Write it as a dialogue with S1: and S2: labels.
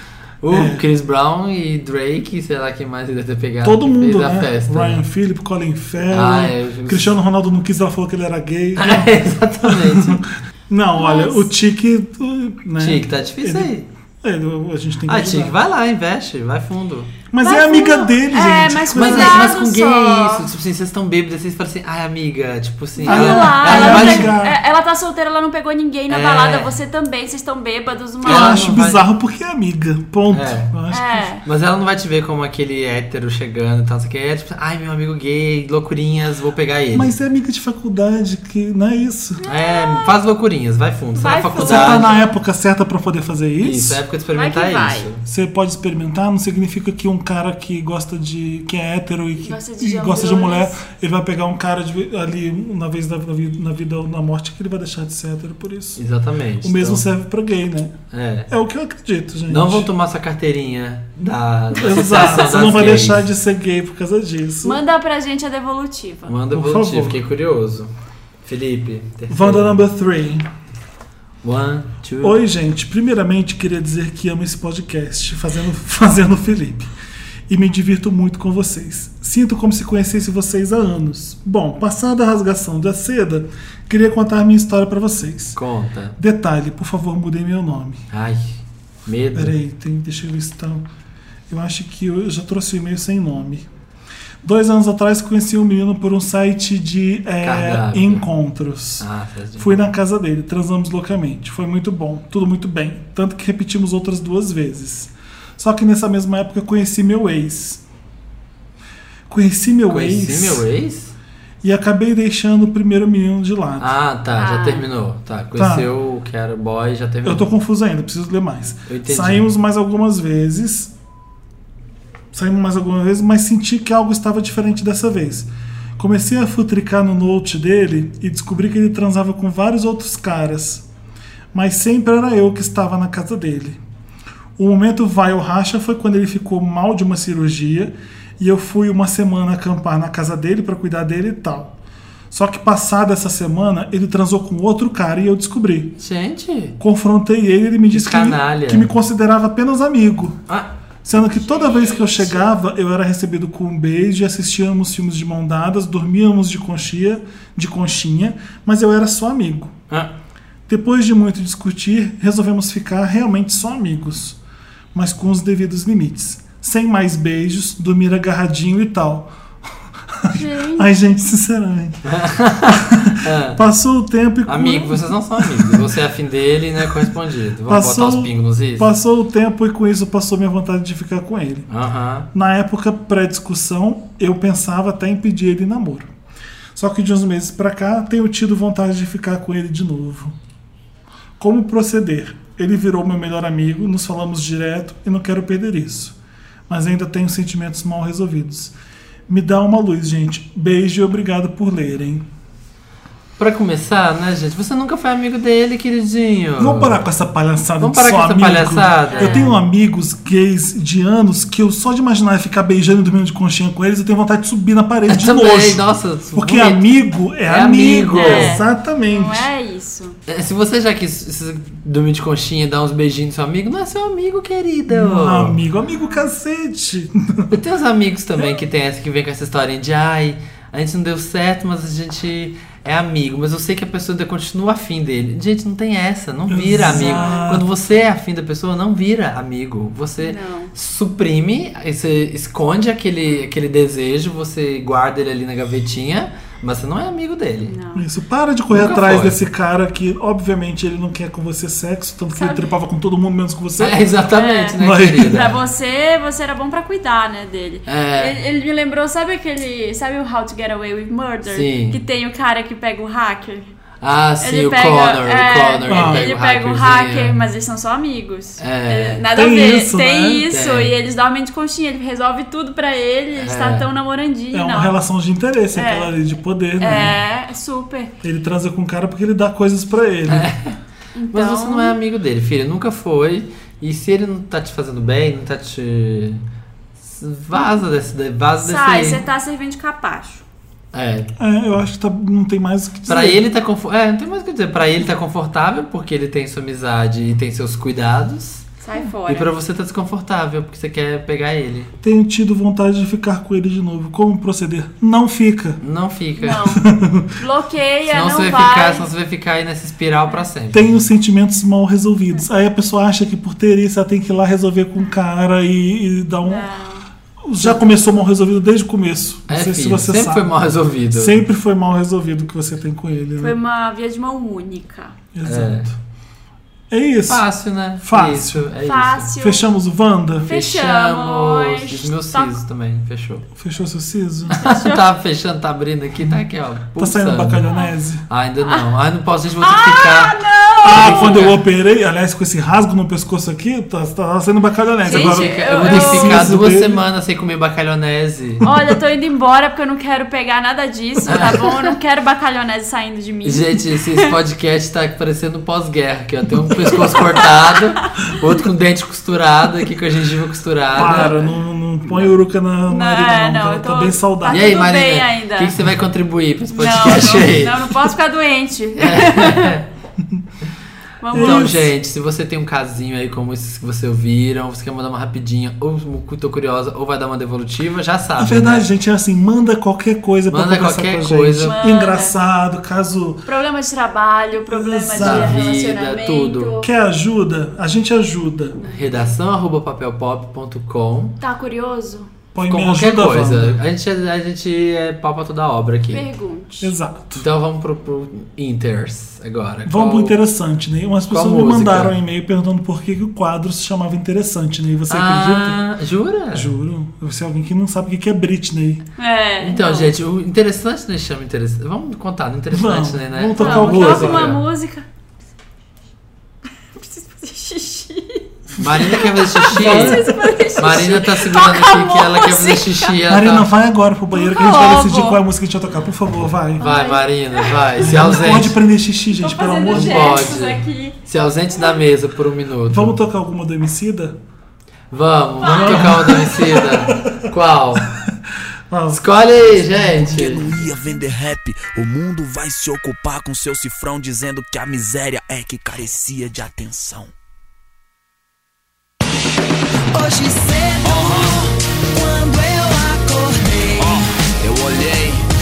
S1: O
S2: É.
S1: Chris Brown e Drake, sei lá quem mais ele deve ter pegado.
S2: Todo
S1: que
S2: mundo,
S1: fez a
S2: né?
S1: festa.
S2: Ryan Phillip, Colin Farrell.
S1: Ah, é.
S2: Cristiano Ronaldo não quis, ela falou que ele era gay.
S1: É, exatamente.
S2: Não, olha,
S3: Nossa.
S2: o Tique. uh, Né?
S1: Tique, tá difícil
S2: Ele-
S1: aí.
S2: ele- É, a gente tem que.
S1: Ah,
S2: ajudar.
S1: Tique, vai um. lá, investe, vai fundo.
S2: Mas
S3: Mas
S2: é amiga
S3: não-
S2: dele,
S3: é,
S2: gente.
S3: mas
S2: que
S1: Mas,
S2: coisa-
S3: Cuidado
S1: mas com gay é
S3: só.
S1: isso, tipo assim, vocês estão bêbados, vocês falam assim, ai amiga, tipo assim,
S2: Vai
S3: Vamos
S2: Ela- ela
S3: lá, ela,
S2: vai
S3: tá-
S1: vai-
S2: chegar.
S3: é, ela tá solteira, ela não pegou ninguém na
S1: É.
S3: balada, você também, vocês estão bêbados, uma
S2: Eu
S1: Ela
S2: acho
S1: não vai-
S2: bizarro porque é amiga. Ponto.
S1: É.
S2: Eu acho que-
S3: É.
S1: Mas ela não vai te ver como aquele hétero chegando e tal, não sei o que. É tipo, ai, meu amigo gay, loucurinhas, vou pegar ele.
S2: Mas é amiga de faculdade, que não é isso.
S1: É, faz loucurinhas, vai fundo. Você
S3: Vai
S1: na
S3: fundo.
S2: Você tá
S1: faculdade.
S2: na época certa pra poder fazer isso?
S1: Isso, é época de experimentar
S3: Vai que vai.
S1: isso.
S2: Você pode experimentar, não significa que um cara que gosta de. que é hétero e que
S3: Gosta de
S2: e gosta de
S3: amores.
S2: mulher, ele vai pegar um cara de- ali uma vez na, na vida- na vida ou na morte que ele vai deixar de ser hétero por isso.
S1: Exatamente.
S2: O mesmo
S1: então,
S2: serve pra gay, né?
S1: É.
S2: É o que eu acredito, gente.
S1: Não vão tomar sua carteirinha da. da
S2: Exato,
S1: Associação
S2: você
S1: das
S2: não vai
S1: Gays.
S2: deixar de ser gay por causa disso.
S3: Manda pra gente a devolutiva.
S1: Manda
S2: Por
S1: evolutiva,
S2: favor.
S1: fiquei curioso. Felipe. terceiro.
S2: Wanda number three.
S1: One, two.
S2: Oi, gente. Primeiramente, queria dizer que amo esse podcast, fazendo, fazendo o Felipe. E me divirto muito com vocês. Sinto como se conhecesse vocês há anos. Bom, passada a rasgação da seda, queria contar minha história pra vocês.
S1: Conta.
S2: Detalhe, por favor, mudem meu nome.
S1: Ai, medo.
S2: Peraí, tem, deixa eu listar. um- Eu acho que eu já trouxe o e-mail sem nome. Dois anos atrás conheci um menino por um site de é,
S1: Cardápio.
S2: encontros.
S1: Ah, faz de-
S2: Fui na casa dele, transamos loucamente. Foi muito bom, tudo muito bem. Tanto que repetimos outras duas vezes. Só que nessa mesma época eu conheci meu ex. Conheci meu
S1: Conheci
S2: ex
S1: meu ex?
S2: e acabei deixando o primeiro menino de lado.
S1: Ah, tá, já
S3: Ah.
S1: terminou. Tá, conheceu o que era boy, já terminou.
S2: Eu tô confuso ainda, preciso ler mais.
S1: Eu entendi.
S2: Saímos mais algumas vezes. Saímos mais algumas vezes, mas senti que algo estava diferente dessa vez. Comecei a futricar no note dele e descobri que ele transava com vários outros caras. Mas sempre era eu que estava na casa dele. O momento vai ou racha foi quando ele ficou mal de uma cirurgia e eu fui uma semana acampar na casa dele para cuidar dele e tal. Só que passada essa semana, ele transou com outro cara e eu descobri.
S1: Gente.
S2: Confrontei ele e ele me disse que,
S1: canalha.
S2: que me considerava apenas amigo.
S1: Ah,
S2: Sendo que toda vez que eu chegava, eu era recebido com um beijo e assistíamos filmes de mão dadas, dormíamos de conchinha, de conchinha, mas eu era só amigo.
S1: ah,
S2: Depois de muito discutir, resolvemos ficar realmente só amigos, mas com os devidos limites. Sem mais beijos, dormir agarradinho e tal.
S3: Gente.
S2: Ai, gente, sinceramente.
S1: ah.
S2: Passou o tempo e.
S1: Amigo, vocês não são amigos. Você é afim dele e não é correspondido. Vamos
S2: Passou-
S1: botar os pingos nos is?
S2: Passou o tempo e com isso passou minha vontade de ficar com ele.
S1: Aham.
S2: Na época pré-discussão, eu pensava até em pedir ele em namoro. Só que de uns meses pra cá, tenho tido vontade de ficar com ele de novo. Como proceder? Ele virou meu melhor amigo, nos falamos direto e não quero perder isso. Mas ainda tenho sentimentos mal resolvidos. Me dá uma luz, gente. Beijo e obrigado por lerem.
S1: Pra começar, né, gente? Você nunca foi amigo dele, queridinho.
S2: Vamos parar com essa palhaçada
S1: Vamos
S2: de
S1: parar
S2: só
S1: com essa
S2: amigo.
S1: palhaçada? é.
S2: Eu tenho amigos gays de anos que eu só de imaginar ficar beijando e dormindo de conchinha com eles, eu tenho vontade de subir na parede de
S1: Também,
S2: nojo.
S1: nossa,
S2: Porque
S1: bonito.
S2: amigo é,
S1: É
S2: amigo.
S1: amigo.
S3: É.
S2: Exatamente.
S3: Não é isso.
S1: É, Se você já quis se você dormir de conchinha e dar uns beijinhos no seu amigo, não é seu amigo, querido.
S2: Ah, Amigo, amigo cacete.
S1: Eu tenho uns amigos também que tem essa que vem com essa historinha de ai, a gente não deu certo, mas a gente é amigo. Mas eu sei que a pessoa ainda continua afim dele. Gente, não tem essa, não vira
S2: Exato.
S1: amigo. Quando você é afim da pessoa, não vira amigo. Você
S3: Não.
S1: suprime, aí você esconde aquele, aquele desejo, você guarda ele ali na gavetinha, mas você não é amigo dele.
S2: Isso, para de correr
S1: Nunca
S2: atrás
S1: foi.
S2: desse cara que, obviamente, ele não quer com você sexo, tanto que ele
S3: Sabe?
S2: trepava com todo mundo, menos com você.
S1: É, exatamente,
S3: É.
S1: né,
S2: Mas-
S1: querida?
S3: Pra você, você era bom pra cuidar, né, dele.
S1: É.
S3: Ele, ele me lembrou, sabe aquele. Sabe o How to Get Away with Murder?
S1: Sim.
S3: Que tem o cara que pega o hacker.
S1: Ah, sim,
S3: ele
S1: o
S3: pega,
S1: Connor,
S3: é,
S1: o Connor,
S2: Ah.
S3: ele pega
S1: o
S3: um
S1: hackerzinho.
S3: hacker, mas eles são só amigos.
S1: É.
S3: Ele- Nada
S2: Tem
S3: a ver.
S2: isso,
S3: tem
S2: né?
S3: isso.
S1: Tem.
S3: E eles dormem de conchinha, ele resolve tudo pra ele, eles
S1: É.
S3: tá tão namorandinho.
S2: É uma
S3: não.
S2: relação de interesse,
S3: É.
S2: aquela ali de poder, né?
S3: É, super.
S2: Ele transa com o cara porque ele dá coisas pra ele.
S1: É. Mas
S3: Então-
S1: você não é amigo dele, filho, nunca foi. E se ele não tá te fazendo bem, não tá te. Vaza desse. Vaza
S3: Sai,
S1: desse.
S3: você tá servindo de capacho.
S1: É.
S2: É, eu acho que tá- não tem mais o que dizer.
S1: Pra ele tá confortável. É, não tem mais o que dizer. Pra ele tá confortável porque ele tem sua amizade e tem seus cuidados.
S3: Sai fora.
S1: E pra você tá desconfortável porque você quer pegar ele.
S2: Tenho tido vontade de ficar com ele de novo. Como proceder? Não fica.
S1: Não fica.
S3: Não. Bloqueia,
S1: Senão
S3: não
S1: você vai
S3: vai.
S1: ficar, senão você vai ficar aí nessa espiral pra sempre.
S2: Tenho sentimentos mal resolvidos. Aí a pessoa acha que por ter isso ela tem que ir lá resolver com o cara e, e dar um.
S3: É.
S2: Já começou mal resolvido desde o começo. Não
S1: É,
S2: sei
S1: filho,
S2: se você
S1: sempre
S2: sabe.
S1: foi mal resolvido.
S2: Sempre foi mal resolvido o que você tem com ele,
S3: Foi
S2: né?
S3: uma via de mão única.
S2: Exato. É, isso.
S1: Fácil, né?
S2: Fácil.
S1: Isso, é isso.
S3: Fácil.
S2: Fechamos o Wanda?
S3: Fechamos.
S1: Fechamos. Fiz meu
S3: Tá-
S1: siso também, fechou.
S2: Fechou seu siso?
S1: tá fechando, tá abrindo aqui, tá aqui, ó.
S2: tá saindo
S1: pulsando.
S2: bacalhonese?
S1: Ah, ainda não. Ah, não posso, gente, vou ter que ficar.
S2: Ah,
S1: Fica.
S2: quando eu operei, aliás, com esse rasgo no pescoço aqui, tá, tá saindo bacalhonese.
S3: Gente,
S2: Agora,
S1: Eu vou
S3: Eu-
S1: ter que
S3: eu-
S1: ficar
S2: siso
S1: duas
S2: dele-
S1: semanas sem comer bacalhonese.
S3: Olha, eu tô indo embora porque eu não quero pegar nada disso, tá bom? Eu não quero bacalhonese saindo de mim.
S1: Gente, esse esse podcast tá parecendo um pós-guerra aqui, ó. Tem um pescoço cortado, outro com dente costurado, aqui com a gengiva costurada.
S2: Para, não, não põe uruca na
S3: Não,
S2: nariz, não.
S3: não,
S2: tá-
S3: eu
S2: Tá
S3: tô-
S2: bem
S1: E
S2: saudável.
S1: aí,
S3: Tudo bem
S1: Marina,
S3: ainda.
S1: o que, que você vai contribuir pra esse
S3: Não,
S1: podcast é aí?
S3: não, não, não posso ficar doente. Vamos
S1: Então,
S3: lá.
S1: gente, se você tem um casinho aí como esses que você ouviram, você quer mandar uma rapidinha, ou tô curiosa, ou vai dar uma devolutiva, já
S3: Ah,
S1: sabe.
S2: Na
S1: né?
S2: verdade, gente, é assim, manda qualquer coisa pra
S1: Manda
S2: conversar
S1: qualquer
S2: com a
S1: coisa.
S2: gente.
S3: Manda.
S2: Engraçado, caso
S3: Problema de trabalho, problema
S2: Exato.
S3: de
S1: Vida,
S3: relacionamento.
S1: tudo.
S2: quer ajuda, a gente ajuda.
S1: Redação arroba papelpop.com.
S3: Tá curioso?
S2: Põe
S1: Com
S2: me
S1: qualquer
S2: ajuda,
S1: coisa.
S2: Wanda.
S1: A gente, a gente é pau pra toda obra aqui.
S3: Pergunte.
S2: Exato.
S1: Então vamos pro, pro Inters agora.
S2: Vamos pro
S1: Qual-
S2: interessante, né? Umas
S1: qual
S2: pessoas me
S1: música?
S2: mandaram um e-mail perguntando por que, que o quadro se chamava interessante, né? E Você acredita?
S1: Ah, jura?
S2: Juro. Você é alguém que não sabe o que que é Britney.
S3: É.
S1: Então,
S3: não.
S1: gente, o interessante né, chama interessante. Vamos contar no interessante,
S2: Vamos,
S1: né, né?
S2: vamos tocar
S3: Vamos,
S2: alguma
S3: toca uma música. Preciso fazer xixi.
S1: Marina quer fazer xixi.
S3: Preciso fazer xixi.
S1: Marina tá segurando
S3: Toca
S1: aqui que ela quer fazer
S3: música.
S1: xixi. Ela
S2: Marina,
S1: tá-
S2: vai agora pro banheiro que a gente
S3: Logo.
S2: vai decidir qual é a música que a gente vai tocar. Por favor, vai.
S1: Vai, Marina, vai. Se
S2: Não pode
S1: ausente.
S2: prender xixi, gente,
S3: Tô
S2: pelo
S3: fazendo
S2: amor de
S1: gente.
S2: Deus.
S3: gestos
S1: Pode.
S3: aqui.
S1: Se ausente da mesa por um minuto.
S2: Vamos tocar alguma do Emicida?
S1: Vamos, vamos tocar o da Emicida. Qual?
S2: Vamos.
S1: Escolhe aí, gente.
S4: não ia vender rap. O mundo vai se ocupar com seu cifrão, dizendo que a miséria é que carecia de atenção.
S5: Hoje cedo, quando eu acordei,
S4: Eu olhei,